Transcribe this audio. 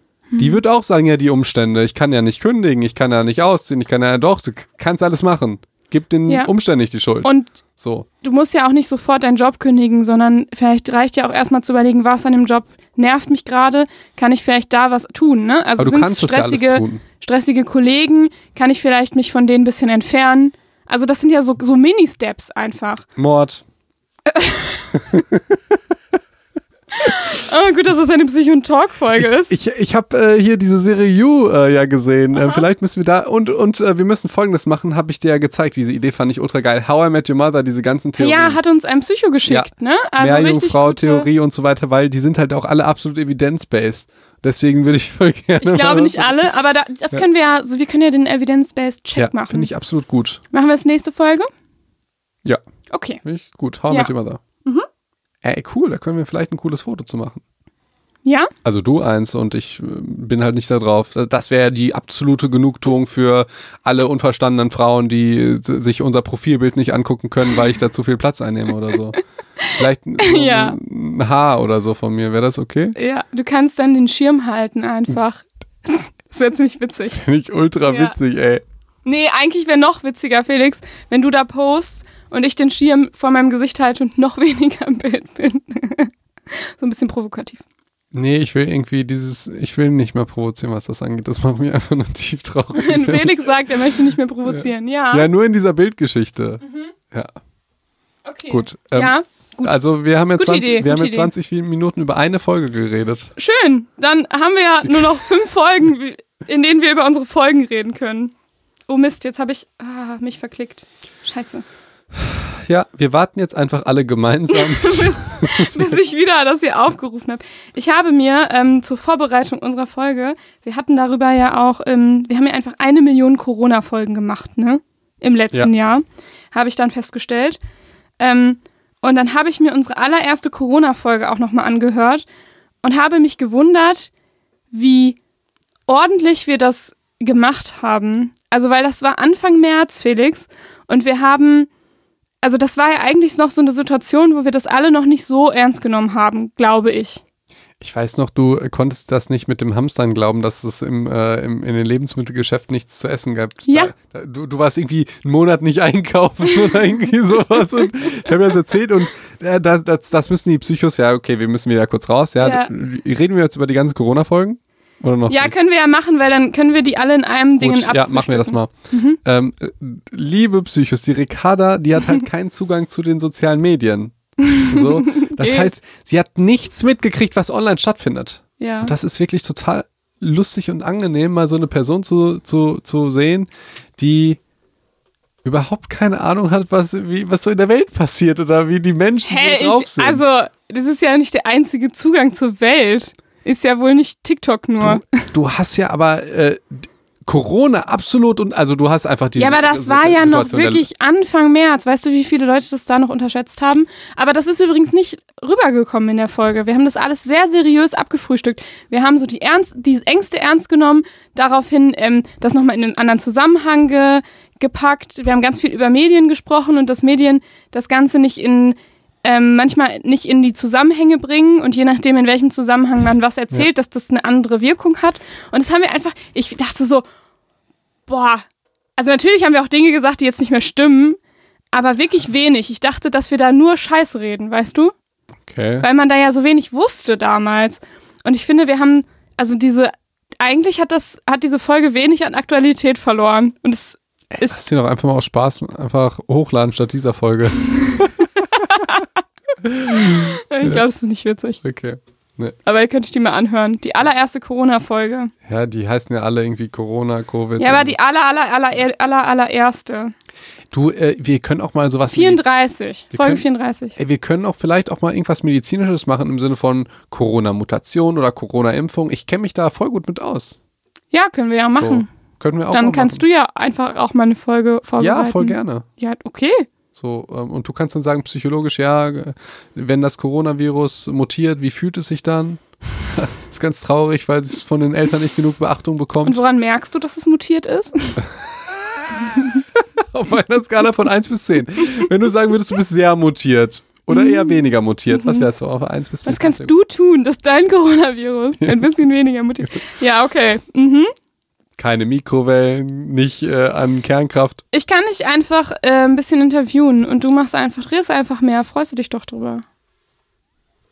Die wird auch sagen, ja, die Umstände, ich kann ja nicht kündigen, ich kann ja nicht ausziehen, ich kann ja doch, du kannst alles machen. Gib den Ja. Umständen nicht die Schuld. Und so. du musst ja auch nicht sofort deinen Job kündigen, sondern vielleicht reicht ja auch erstmal zu überlegen, was an dem Job nervt mich gerade, kann ich vielleicht da was tun, ne? Also sind ja stressige, tun. stressige Kollegen, kann ich vielleicht mich von denen ein bisschen entfernen? Also das sind ja so, so Mini-Steps einfach. Mord. Oh, gut, dass das eine Psycho- und Talk-Folge ist. Ich, ich habe äh, hier diese Serie You äh, ja gesehen. Äh, vielleicht müssen wir da und und äh, wir müssen Folgendes machen. Habe ich dir ja gezeigt. Diese Idee fand ich ultra geil. How I Met Your Mother, diese ganzen Theorien. ja, hat uns ein Psycho geschickt, ne? Also Meerjungfrau, gute, Theorie und so weiter, weil die sind halt auch alle absolut evidence-based. Deswegen würde ich voll gerne. Ich glaube nicht alle, aber da, das können wir ja, so wir können ja den Evidence-Based-Check Ja, machen. finde ich absolut gut. Machen wir das nächste Folge? Ja, Okay. ich gut. How I Ja. Met Your Mother. Mhm. Ey, cool, da können wir vielleicht ein cooles Foto zu machen. Ja? Also du eins und ich äh, bin halt nicht da drauf. Das wäre die absolute Genugtuung für alle unverstandenen Frauen, die äh, sich unser Profilbild nicht angucken können, weil ich da zu viel Platz einnehme oder so. Vielleicht ein- so Ja. ein Haar oder so von mir. Wäre das okay? Ja, du kannst dann den Schirm halten einfach. Das wäre ziemlich witzig. Finde ich ultra Ja. witzig, ey. Nee, eigentlich wäre noch witziger, Felix, wenn du da post und ich den Schirm vor meinem Gesicht halte und noch weniger im Bild bin. so ein bisschen provokativ. Nee, ich will irgendwie dieses, ich will nicht mehr provozieren, was das angeht. Das macht mich einfach nur tief traurig. Wenn Felix sagt, er möchte nicht mehr provozieren. Ja. Ja, nur in dieser Bildgeschichte. Ja, okay. gut. Ähm, ja, gut. Also wir haben jetzt Gute 20, Idee, wir haben jetzt 20 Minuten über eine Folge geredet. Schön. Dann haben wir ja nur noch fünf Folgen, in denen wir über unsere Folgen reden können. Oh Mist, jetzt habe ich ah, mich verklickt. Scheiße. Ja, wir warten jetzt einfach alle gemeinsam. bis, bis ich wieder das hier aufgerufen habe. Ich habe mir ähm, zur Vorbereitung unserer Folge, wir hatten darüber ja auch, ähm, wir haben ja einfach eine Million Corona-Folgen gemacht, ne? Im letzten Jahr, habe ich dann festgestellt. Ähm, und dann habe ich mir unsere allererste Corona-Folge auch nochmal angehört und habe mich gewundert, wie ordentlich wir das gemacht haben. Also, weil das war Anfang März, Felix, und wir haben also das war ja eigentlich noch so eine Situation, wo wir das alle noch nicht so ernst genommen haben, glaube ich. Ich weiß noch, du konntest das nicht mit dem Hamstern glauben, dass es im, äh, im, in den Lebensmittelgeschäften nichts zu essen gab. Ja. Da, da, du, du warst irgendwie einen Monat nicht einkaufen oder irgendwie sowas. Und ich habe mir das erzählt und äh, das, das, das müssen die Psychos, ja, okay, wir müssen wieder kurz raus. Ja, Ja. Reden wir jetzt über die ganzen Corona-Folgen? Oder noch? Ja, können wir ja machen, weil dann können wir die alle in einem Ding Gut, ja, machen wir das mal. Mhm. Ähm, äh, liebe Psychos, die Ricarda, die hat halt keinen Zugang zu den sozialen Medien. So, das heißt, sie hat nichts mitgekriegt, was online stattfindet. Ja. Und das ist wirklich total lustig und angenehm, mal so eine Person zu, zu, zu sehen, die überhaupt keine Ahnung hat, was, wie, was so in der Welt passiert oder wie die Menschen Hä, so drauf ich, sind. also, das ist ja nicht der einzige Zugang zur Welt. Ist ja wohl nicht TikTok nur. du hast ja aber äh, Corona absolut und also du hast einfach die Ja, aber das war ja noch wirklich Anfang März. Weißt du, wie viele Leute das da noch unterschätzt haben? Aber das ist übrigens nicht rübergekommen in der Folge. Wir haben das alles sehr seriös abgefrühstückt. Wir haben so die, Ernst, die Ängste ernst genommen, daraufhin ähm, das nochmal in einen anderen Zusammenhang ge, gepackt. Wir haben ganz viel über Medien gesprochen und dass Medien das Ganze nicht in ähm, manchmal nicht in die Zusammenhänge bringen und je nachdem, in welchem Zusammenhang man was erzählt, dass das eine andere Wirkung hat. Und das haben wir einfach, ich dachte so, boah, also natürlich haben wir auch Dinge gesagt, die jetzt nicht mehr stimmen, aber wirklich wenig. Ich dachte, dass wir da nur Scheiße reden, weißt du? Okay. Weil man da ja so wenig wusste damals. Und ich finde, wir haben, also diese, eigentlich hat das, hat diese Folge wenig an Aktualität verloren. Und es Lass ist, dir doch einfach mal aus Spaß einfach hochladen statt dieser Folge. ich glaube, das ist nicht witzig. Okay. Aber ihr könnt euch die mal anhören. Die allererste Corona-Folge. Ja, die heißen ja alle irgendwie Corona, Covid. Ja, aber die aller, aller, aller, aller, allererste. Du, äh, wir können auch mal sowas 34. Wir Folge können- 34. Ey, wir können auch vielleicht auch mal irgendwas Medizinisches machen im Sinne von Corona-Mutation oder Corona-Impfung. Ich kenne mich da voll gut mit aus. Ja, können wir ja machen. So, können wir auch Dann mal kannst machen. du ja einfach auch mal eine Folge vorbereiten. Ja, voll gerne. Ja, okay. So, ähm, und du kannst dann sagen, psychologisch, ja, wenn das Coronavirus mutiert, wie fühlt es sich dann? Das ist ganz traurig, weil es von den Eltern nicht genug Beachtung Und bekommt. woran merkst du, dass es mutiert ist? Auf einer Skala von 1 bis 10. Wenn du sagen würdest, du bist sehr mutiert oder eher weniger mutiert, was wärst du auf 1 bis 10? Mhm. Was kannst du tun, dass dein Coronavirus ein bisschen weniger mutiert? Ja, okay. Mhm. Keine Mikrowellen, nicht äh, an Kernkraft. Ich kann dich einfach äh, ein bisschen interviewen und du machst einfach, drehst einfach mehr. Freust du dich doch drüber?